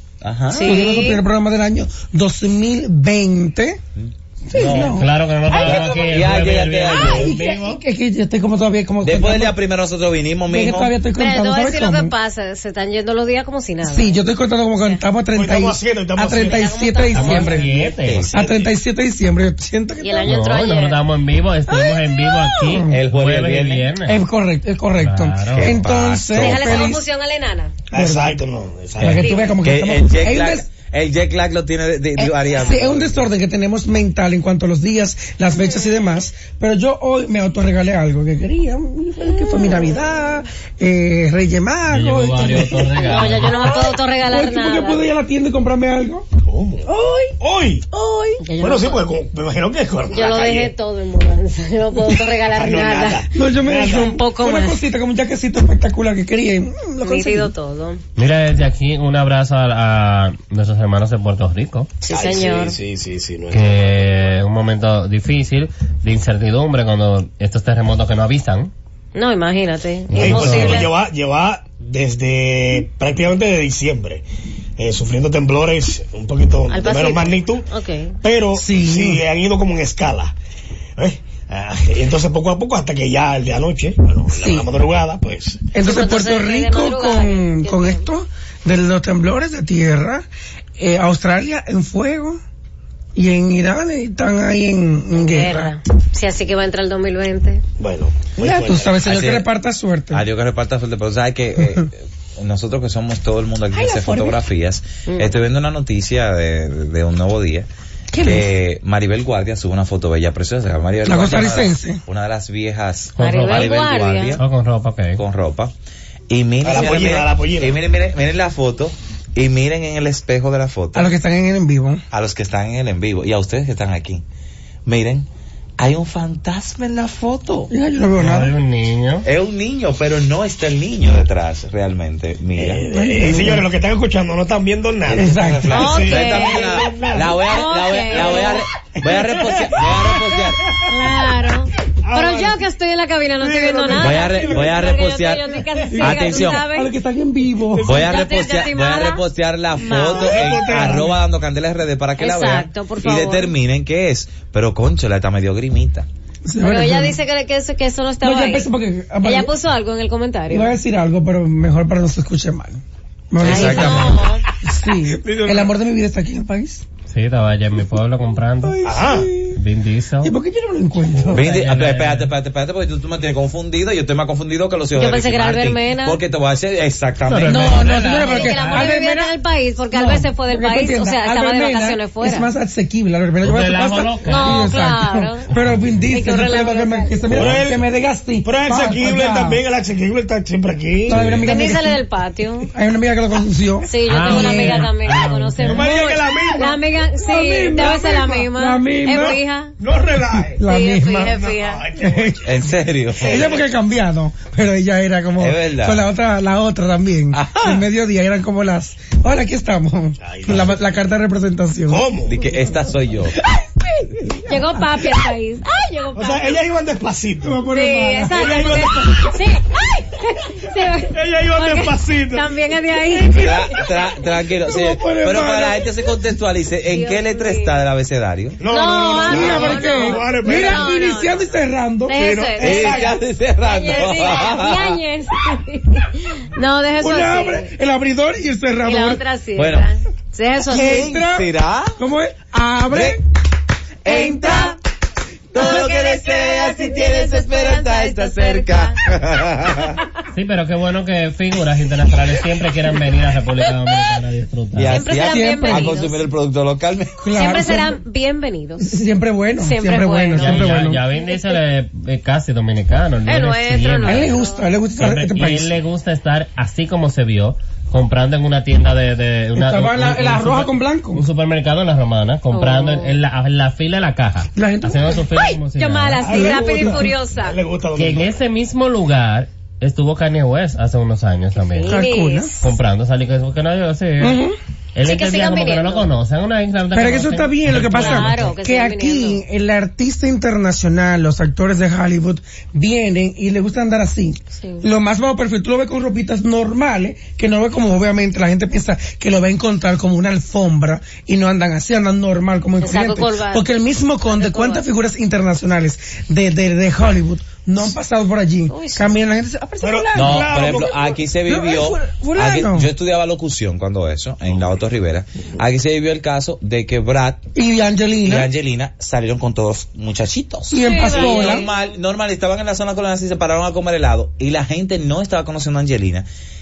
Ajá. Sí. Sería nuestro primer programa del año 2020. Sí, no. Claro que no tenemos aquí. el Ya, jueves, ya, el ya, viernes. Ay, que, que- que yo estoy como todavía como Después del contando- día primero nosotros vinimos, ve que mijo. todavía estoy Mira, te voy contando, a ¿sabes decir lo que cómo? pasa. Se están yendo los días como si nada. Sí, yo estoy contando como que estamos a, 30 y- Hoy estamos haciendo, estamos a 37 de Estamos en diciembre. siete. A 37 de diciembre, yo siento que Y el año No, entró ayer. nosotros estamos en vivo, estuvimos en vivo aquí. El jueves y el viernes. Es correcto, es correcto. Claro. Eh, Qué Entonces, pasto. Déjale esa feliz- confusión a la enana. Exacto, no. para Exacto. que tú veas como que, Que estamos- el jet hay un lag- des- Eh, el jet lag lo tiene de, de- de variable. Sí, es un desorden que tenemos mental en cuanto a los días, las fechas y demás. Pero yo hoy me autorregalé algo que quería, que fue mi Navidad, eh, Reyes Me llevo Magos. varios entonces- otros No, regalos. ya yo no me puedo Hoy regalar tipo que nada. pude ir a la tienda y comprarme algo. ¿Cómo? Hoy, Hoy. hoy. Ya yo Bueno, no- sí, pues como- me imagino que es con Yo la lo calle. dejé todo en mudanza. Yo no puedo regalar No, nada. nada. No, yo me Nada. hice Un poco una más. cosita, como un jaquecito espectacular que quería y mm, Me lo he conseguí. ido todo. Mira, desde aquí un abrazo a, a nuestros hermanos de Puerto Rico, Sí, Ay, señor. Sí, sí, sí, sí, no es- que es un momento difícil de incertidumbre cuando estos terremotos que no avisan. No, imagínate. Ey, pues, Imposible. lleva, lleva desde prácticamente de diciembre eh, sufriendo temblores un poquito Al de menos pasito. magnitud, Ok. pero sí. Sí. han ido como en escala. ¿eh? Ah, y entonces poco a poco hasta que ya el de anoche, bueno, Sí. la madrugada, pues Entonces, Entonces, Puerto rey de Rico madrugada, con, yo con creo. esto de los temblores de tierra, eh, Australia en fuego y en Irán eh, están ahí en, en guerra. Guerra. Sí, así que va a entrar el 2020. bueno. muy Ya, fuerte. tú sabes, señor, Así que es. reparta suerte. A Dios que reparta suerte, pero sabes que eh, nosotros que somos todo el mundo aquí Ay, que la hace forma. fotografías, Mm. estoy viendo una noticia de, de un nuevo día. ¿Qué que Maribel Guardia sube una foto bella preciosa. Maribel La Guardia, una de las- costarricense. Una de las viejas Con ropa. Maribel Guardia. O con ropa, ok. con ropa. Y miren, A la miren, pollina, miren, a la pollina. y miren, miren, miren la foto y miren en el espejo de la foto A los que están en el en vivo. a los que están en el en vivo y a ustedes que están aquí. Miren, hay un fantasma en la foto. Ya, yo no veo Hay nada. un niño. Es un niño, pero no está el niño detrás realmente. Mira. Eh, eh, eh, señores, los que están escuchando no están viendo nada. Exacto. Flash. Ok. Ustedes también la- La voy a, la voy a, la voy a, re- voy a repostear, voy a repostear. Claro. Pero yo que estoy en la cabina no estoy viendo Dígalo, nada. Voy a, re- voy a Porque yo repostear. estoy- yo estoy casi ciega, Atención. tú A los sabes. que están en vivo. Voy a Ya te- ya repostear, te voy a mala. repostear la Mala. foto en Repostear. arroba dando candela RD para que la vean. Exacto, por Y favor. determinen qué es. Pero concho, la está medio grimita. Pero ella dice que, que eso, que eso no estaba No, ya ahí. empecé porque- ah, porque- Ella puso algo en el comentario. Iba a decir algo, pero mejor para no se escuche mal. Mejor Ay, no. no. Exactamente. Sí. El amor de mi vida está aquí en el país. Sí, estaba allá en mi pueblo comprando. Ajá. Vin Diesel. ¿Y por qué yo no lo encuentro? Ven, di- ya, ah, ya, ya. espérate, espérate, espérate, porque tú, tú me tienes confundido. Yo estoy más confundido que los hijos Yo de pensé que Ricky era Albert Martin. Mena. Porque te voy a decir exactamente. No, no, no, no, Porque porque el amor de mi Albert vida Mena- está en el país, porque No, Albert se fue del porque tú país, o entiendas, sea, estaba Albert de Mena vacaciones fuera. Es más asequible. Albert Mena, yo voy a Un tu relajo casa- loco. Sí, No, exacto. claro. Pero Vin Sí, que Diesel, un no sé, relajo que me- que se me- loco. Pero él- que me dé gastín. Pero es Pa, asequible pa, pa. también, el asequible está siempre aquí. No, hay una amiga Vení, mía que sale sí- del patio. Hay una amiga que lo conoció. Sí, yo Ah, tengo una bien. amiga también Ah, que conoce No me digas que es la misma. La amiga, sí, La misma, debe ser la la misma. misma. La misma. Es fija. No relaje. La sí, misma. es fija, es fija. En serio. Ella porque ha cambiado, pero ella era como Es verdad. con la otra, la otra también. Ajá. El mediodía eran como las, ahora aquí estamos. Ay, la, la carta de representación. ¿Cómo? Di que esta soy yo. Llegó papi al país. Ay, llegó O papi. sea, ellas iban despacito. Sí, exacto. Ella iba porque- Sí, ay. Sí, Ella iba porque despacito. También es de ahí. Tra- tra- tranquilo. sí. pero para que la gente se contextualice, ¿en Dios qué letra mío. está del abecedario? No, No, no, no, no. Mira, no, ¿por qué? no, vale, Mira, espera. no, no, iniciando y cerrando. Deje Pero- eso. Eh, ya estoy cerrando. Yañez, No, deje eso Una así. abre, el abridor y el Y la cerrador. otra sí. Bueno. Deje eso así. Entra. ¿Será? ¿Cómo es? ¿Eh? Abre. Entra. Todo lo que deseas, si tienes esperanza, está cerca. Sí, pero qué bueno que figuras internacionales siempre quieran venir a República Dominicana a disfrutar. y Siempre así serán a, a bienvenidos. consumir el producto local. mejor. Siempre Claro, serán bienvenidos. Siempre bueno, Siempre siempre, bueno, bueno. Ya, siempre ya, bueno. ya Vin Diesel es, es casi dominicano. él Es viene nuestro, siempre. nuestro. A él le gusta, a él le gusta estar en este Y a él país. le gusta estar así como se vio, comprando en una tienda de... de una, Estaba en la- en la roja super- con blanco. Un supermercado en la romana, comprando Oh. en, en la, en la fila de la caja. La gente- haciendo su fila Ay, como si yo nada. mala, A él así le rápida y gusta. A furiosa. él le gusta lo Que en mismo. ese mismo lugar estuvo Kanye West hace unos años también. Exacto. Calcula. Sí, Comprando, salí que eso que no yo sé. Ujú. Él Sí, que entendía sigan como que no viniendo. lo conocen. Una isla no te Pero que eso conocen. está bien, lo que pasa Claro, que que, sigan aquí viniendo. el artista internacional, los actores de Hollywood vienen y les gusta andar así. Sí. Lo más bajo perfil, tú lo ves con ropitas normales, que no ve como obviamente la gente piensa que lo va a encontrar como una alfombra y no andan así, andan normal como en Exacto, corriente. colgado. Porque el mismo Conde, ¿cuántas figuras internacionales de, de, de Hollywood no han pasado por allí? Uy, sí. Caminan, la gente dice, ah, pero ese Pero- fulano. No, Claro, por ejemplo, porque- aquí se No, vivió, es fula- aquí- fulano. yo estudiaba locución cuando eso, en la Otto Rivera, aquí se vivió el caso de que Brad Y y Angelina, Angelina salieron con todos muchachitos. y en Sí, Pascola. vaya. Normal, normal, estaban en la zona colonial y se pararon a comer helado y la gente no estaba conociendo a Angelina.